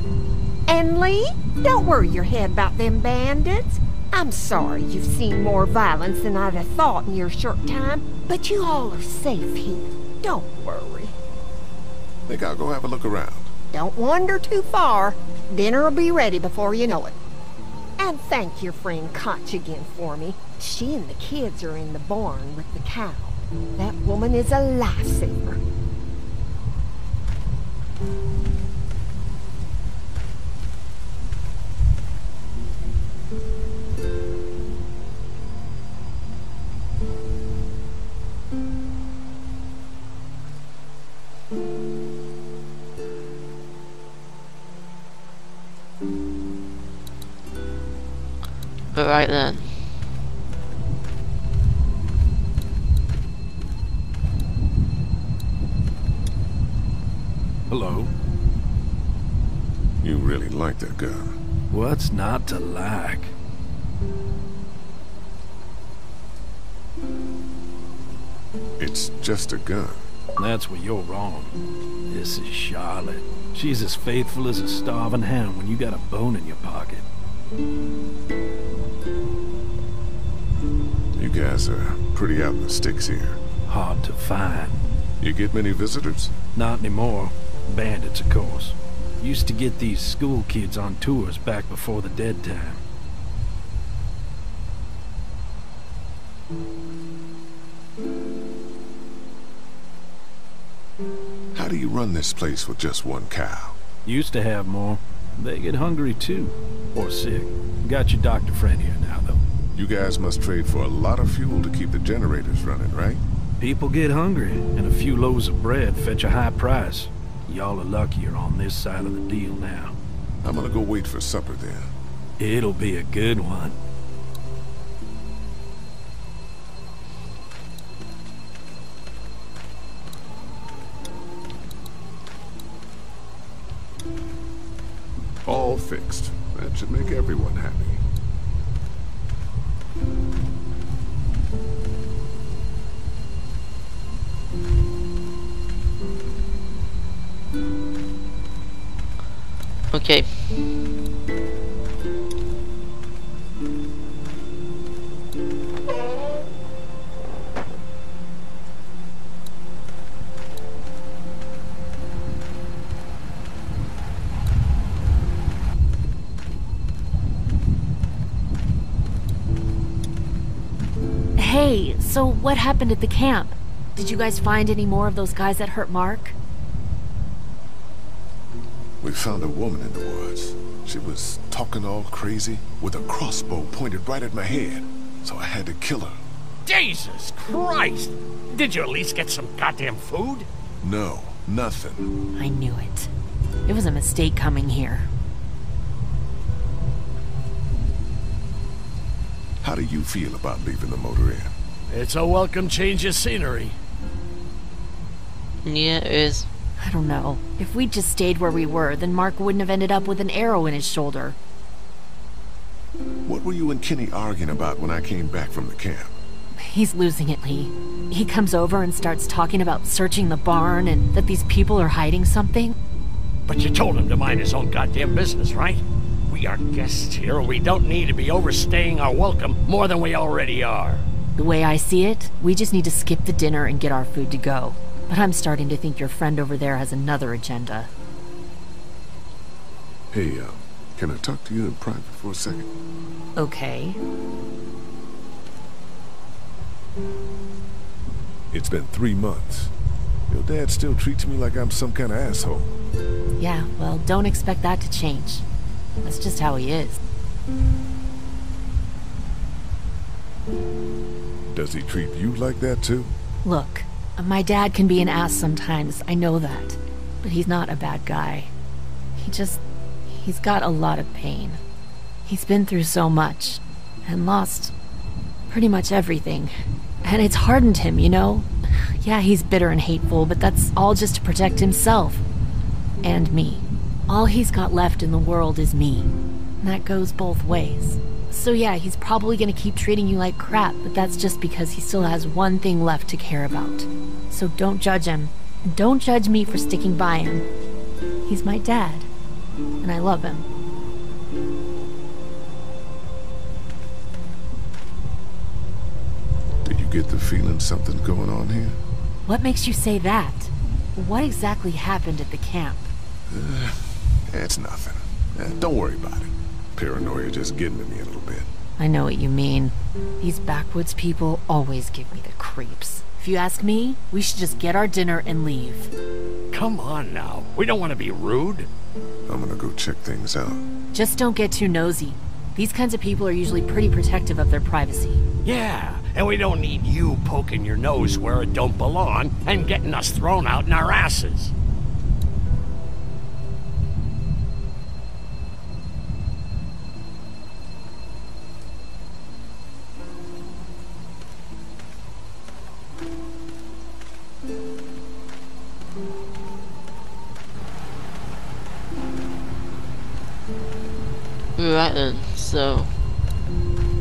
And Lee, don't worry your head about them bandits. I'm sorry you've seen more violence than I'd have thought in your short time, but you all are safe here. Don't worry. Think I'll go have a look around. Don't wander too far. Dinner'll be ready before you know it. And thank your friend Katjaa again for me. She and the kids are in the barn with the cow. That woman is a lifesaver. Alright then. That gun. What's not to like? It's just a gun. That's where you're wrong. This is Charlotte. She's as faithful as a starving hound when you got a bone in your pocket. You guys are pretty out in the sticks here. Hard to find. You get many visitors? Not anymore. Bandits, of course. Used to get these school kids on tours back before the dead time. How do you run this place with just one cow? Used to have more. They get hungry too. Or sick. Got your doctor friend here now, though. You guys must trade for a lot of fuel to keep the generators running, right? People get hungry, and a few loaves of bread fetch a high price. Y'all are luckier on this side of the deal now. I'm gonna go wait for supper then. It'll be a good one. What happened at the camp? Did you guys find any more of those guys that hurt Mark? We found a woman in the woods. She was talking all crazy with a crossbow pointed right at my head, so I had to kill her. Jesus Christ! Did you at least get some goddamn food? No, nothing. I knew it. It was a mistake coming here. How do you feel about leaving the motor inn? It's a welcome change of scenery. Yeah, it is. I don't know. If we'd just stayed where we were, then Mark wouldn't have ended up with an arrow in his shoulder. What were you and Kenny arguing about when I came back from the camp? He's losing it, Lee. He comes over and starts talking about searching the barn and that these people are hiding something. But you told him to mind his own goddamn business, right? We are guests here. And we don't need to be overstaying our welcome more than we already are. The way I see it, we just need to skip the dinner and get our food to go. But I'm starting to think your friend over there has another agenda. Hey, uh, can I talk to you in private for a second? Okay. It's been three months. Your dad still treats me like I'm some kind of asshole. Yeah, well, don't expect that to change. That's just how he is. Does he treat you like that too? Look, my dad can be an ass sometimes, I know that. But he's not a bad guy. He just. he's got a lot of pain. He's been through so much, and lost pretty much everything. And it's hardened him, you know? Yeah, he's bitter and hateful, but that's all just to protect himself. And me. All he's got left in the world is me. And that goes both ways. So yeah, he's probably gonna keep treating you like crap, but that's just because he still has one thing left to care about. So don't judge him. Don't judge me for sticking by him. He's my dad. And I love him. Do you get the feeling something's going on here? What makes you say that? What exactly happened at the camp? Uh, it's nothing. Uh, don't worry about it. Paranoia just getting to me a little bit. I know what you mean. These backwoods people always give me the creeps. If you ask me, we should just get our dinner and leave. Come on now. We don't want to be rude. I'm gonna go check things out. Just don't get too nosy. These kinds of people are usually pretty protective of their privacy. Yeah, and we don't need you poking your nose where it don't belong and getting us thrown out in our asses. So